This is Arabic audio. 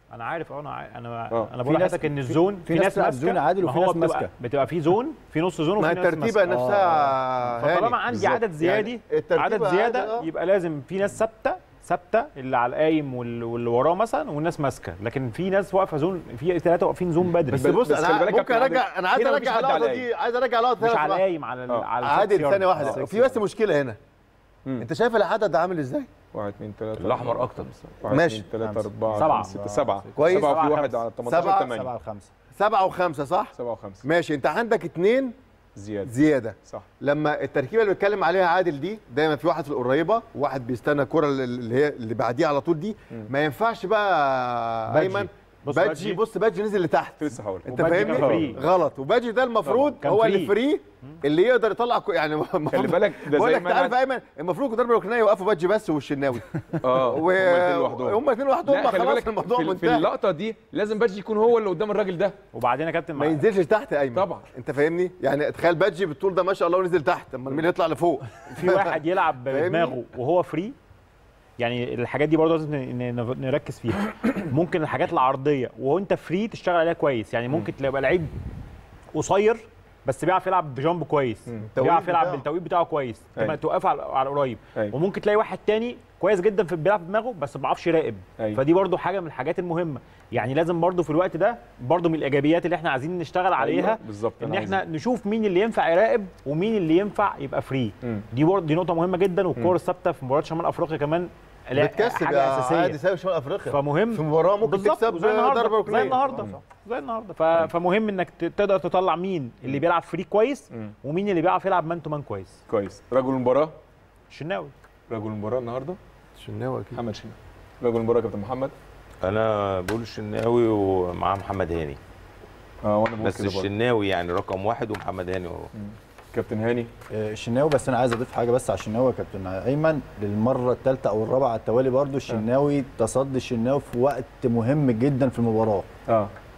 أنا عارف آه أنا أنا آه. أنا في بقول ناس- لحضرتك إن في- الزون في ناس تلعب زون عادل وفي ناس ماسكة. بتبقى في زون في نص زون وفي ناس الترتيبة ماسكة. نفسها فطالما هاني عندي بالظبط. عدد زيادة يعني الترتيبة عدد عادي، زياده آه. يبقى لازم في ناس ثابتة ثابتة اللي على القايم وال- واللي وراه مثلا والناس ماسكة لكن في ناس واقفة زون في ثلاثة واقفين زون بدري بس بس بص أنا ممكن أرجع أنا عايز أرجع اللقطة دي عايز أرجع اللقطة مش على. القايم على آه. على عادل ثانية. واحدة آه. في بس مشكله هنا. أنت شايف العدد عامل إزاي 1 2 3 الأحمر أكتر. ماشي. 3 4 سبعة. 6 7 كويس. سبعة سبعة وفي واحد خمسة. على 18 سبعة. 8 7 5 سبعة وخمسة صح؟ 7 و5 ماشي انت عندك اتنين زيادة زيادة صح لما التركيبة اللي بيتكلم عليها عادل دي دايما في واحد في القريبة وواحد بيستنى الكرة اللي هي اللي بعديها على طول دي ما ينفعش بقى. أيمن بص بادجي. بص بادجي نزل لتحت. لسه هقول. انت فاهمني؟ غلط. وبادجي ده المفروض هو. اللي فري اللي يقدر يطلع كو- يعني المفروض خلي بالك ده بقول زي لك ما تعرف أنا- أيمن المفروض ضربه ركنيه يوقفوا بادجي بس والشناوي. آه و... هم الاثنين لوحدهم. خلي خلاص بالك الموضوع في, في منتهي. اللقطة دي لازم بادجي يكون هو اللي قدام الراجل ده. وبعدين يا كابتن ما ينزلش تحت يا أيمن. طبعا. أنت فاهمني؟ يعني تخيل بادجي بالطول ده ما شاء الله ونزل تحت أمال مين يطلع لفوق؟ في واحد يلعب؟ بدماغه وهو فري يعني الحاجات دي برضه لازم نركز فيها. ممكن الحاجات العرضية وهو انت فري تشتغل عليها كويس. يعني ممكن تبقى لعيب قصير بس بيعرف يلعب بجامب كويس. بيعرف يلعب. بالتوقيت بتاعه كويس. أيوة. تبقى توقف على على القريب. أيوة. وممكن تلاقي واحد تاني كويس جدا في بيلعب بدماغه بس ما بيعرفش يراقب. أيوة. فدي برضه حاجة من الحاجات المهمة. يعني لازم برضه في الوقت ده برضه من الإيجابيات اللي إحنا عايزين نشتغل عليها بالظبط إن إحنا نشوف مين اللي ينفع يراقب ومين اللي ينفع يبقى فري. دي برضه دي نقطة مهمة جدا والكور الثابتة في مباراة شمال أفريقيا كمان بتكسب حاجة يا عادي اساسيه ساوي شمال أفريقيا. فمهم. في مباراة ممكن تكسب زي النهارده ركنيه زي النهارده. زي النهارده. ف... فمهم إنك ت- تقدر تطلع مين اللي بيلعب فري كويس. ومين اللي بيعرف يلعب مان تو مان كويس. كويس. رجل المباراة؟ الشناوي رجل المباراة النهارده؟ شناوي أكيد. محمد شناوي. رجل المباراة يا كابتن محمد؟ أنا بقول الشناوي ومعاه محمد هاني. آه وأنا بقول بس. الشناوي يعني رقم واحد ومحمد هاني. هو كابتن هاني. آه، الشناوي بس أنا عايز أضيف حاجة بس على الشناوي يا كابتن أيمن. للمرة الثالثه أو الرابعة على التوالي برضو الشناوي تصدي الشناوي في وقت مهم جدا في المباراة. آه.